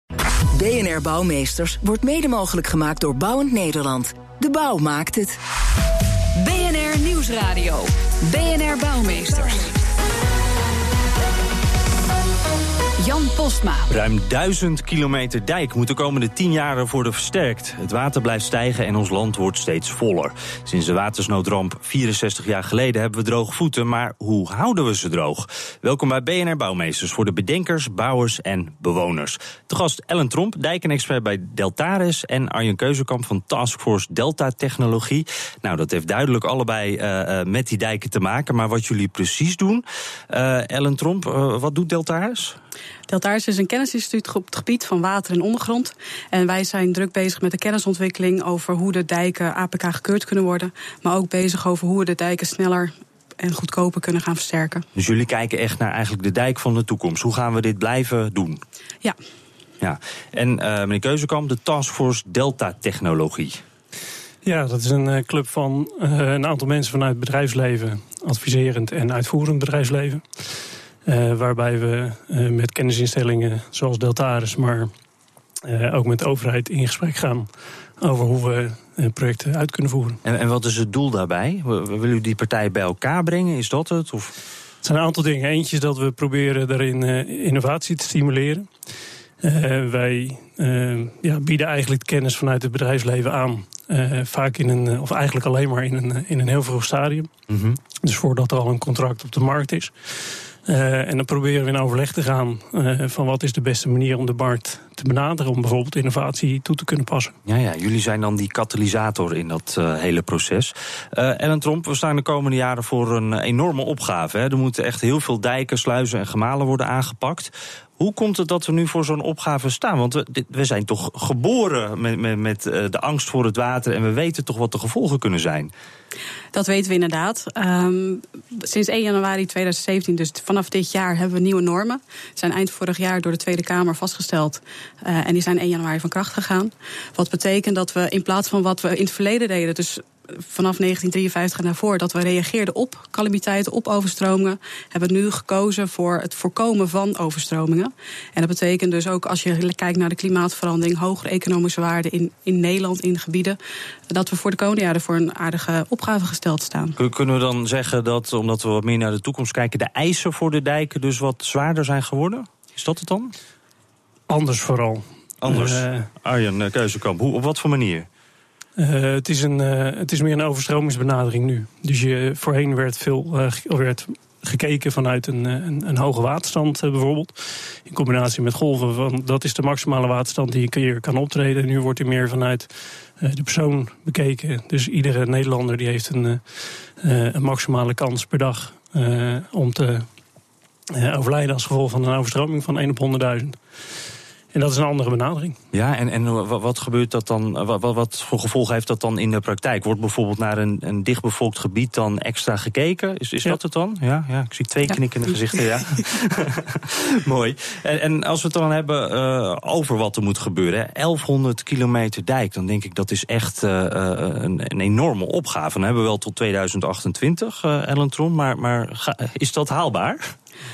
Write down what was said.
BNR Bouwmeesters wordt mede mogelijk gemaakt door Bouwend Nederland. De bouw maakt het. BNR Nieuwsradio. BNR Bouwmeesters. Jan Postma. Ruim duizend kilometer dijk moet de komende tien jaar worden versterkt. Het water blijft stijgen en ons land wordt steeds voller. Sinds de watersnoodramp 64 jaar geleden hebben we droge voeten, maar hoe houden we ze droog? Welkom bij BNR Bouwmeesters voor de bedenkers, bouwers en bewoners. De gast Ellen Tromp, dijkenexpert bij Deltaris en Arjen Keuzekamp van Taskforce Delta Technologie. Nou, dat heeft duidelijk allebei uh, uh, met die dijken te maken, maar wat jullie precies doen. Uh, Ellen Tromp, wat doet Deltaris? Deltaris is een kennisinstituut op het gebied van water en ondergrond. En wij zijn druk bezig met de kennisontwikkeling over hoe de dijken APK gekeurd kunnen worden. Maar ook bezig over hoe we de dijken sneller en goedkoper kunnen gaan versterken. Dus jullie kijken echt naar eigenlijk de dijk van de toekomst. Hoe gaan we dit blijven doen? Ja. ja. En uh, meneer Keuzekamp, de Taskforce Delta Technologie. Ja, dat is een club van uh, een aantal mensen vanuit het bedrijfsleven, adviserend en uitvoerend bedrijfsleven. Uh, waarbij we uh, met kennisinstellingen zoals Deltaris, maar uh, ook met de overheid in gesprek gaan over hoe we projecten uit kunnen voeren. En, en, wat is het doel daarbij? Willen u die partijen bij elkaar brengen? Is dat het? Of? Het zijn een aantal dingen. Eentje is dat we proberen daarin innovatie te stimuleren. wij ja, bieden eigenlijk kennis vanuit het bedrijfsleven aan. vaak in een, of eigenlijk alleen maar in een, in een heel vroeg stadium. Mm -hmm. Dus voordat er al een contract op de markt is. Uh, en dan proberen we in overleg te gaan uh, van wat is de beste manier om de markt te benaderen om bijvoorbeeld innovatie toe te kunnen passen. Ja, ja jullie zijn dan die katalysator in dat uh, hele proces. Ellen Tromp, we staan de komende jaren voor een enorme opgave. Hè? Er moeten echt heel veel dijken, sluizen en gemalen worden aangepakt. Hoe komt het dat we nu voor zo'n opgave staan? Want we, we zijn toch geboren met, met, met de angst voor het water en we weten toch wat de gevolgen kunnen zijn. Dat weten we inderdaad. Um, sinds 1 januari 2017, dus vanaf dit jaar, hebben we nieuwe normen. Die zijn eind vorig jaar door de Tweede Kamer vastgesteld. Uh, en die zijn 1 januari van kracht gegaan. Wat betekent dat we in plaats van wat we in het verleden deden, dus vanaf 1953 en daarvoor dat we reageerden op calamiteiten, op overstromingen, hebben we nu gekozen voor het voorkomen van overstromingen. En dat betekent dus ook als je kijkt naar de klimaatverandering, hogere economische waarden in, in Nederland, in gebieden, dat we voor de komende jaren voor een aardige opgave gesteld staan. Kunnen we dan zeggen dat, omdat we wat meer naar de toekomst kijken, de eisen voor de dijken dus wat zwaarder zijn geworden? Is dat het dan? Anders vooral. Anders. Uh, Arjen Keuzekamp, hoe, op wat voor manier? Uh, het, is een, uh, het is meer een overstromingsbenadering nu. Dus je, voorheen werd veel uh, werd gekeken vanuit een, een, een hoge waterstand bijvoorbeeld. In combinatie met golven. Dat is de maximale waterstand die keer kan optreden. En nu wordt er meer vanuit de persoon bekeken. Dus iedere Nederlander die heeft een, een maximale kans per dag om te overlijden als gevolg van een overstroming van 1 op 100.000. En dat is een andere benadering. Ja, en, en wat gebeurt dat dan? Wat, wat voor gevolgen heeft dat dan in de praktijk? Wordt bijvoorbeeld naar een, een dichtbevolkt gebied dan extra gekeken? Is, is ja. dat het dan? Ja, ja, ik zie twee ja. knikkende gezichten, ja. Mooi. En, en, als we het dan hebben uh, over wat er moet gebeuren, 1100 kilometer dijk, dan denk ik dat is echt uh, een, een, enorme opgave. Dan hebben we wel tot 2028, uh, Ellen Tron, maar, maar ga, is dat haalbaar?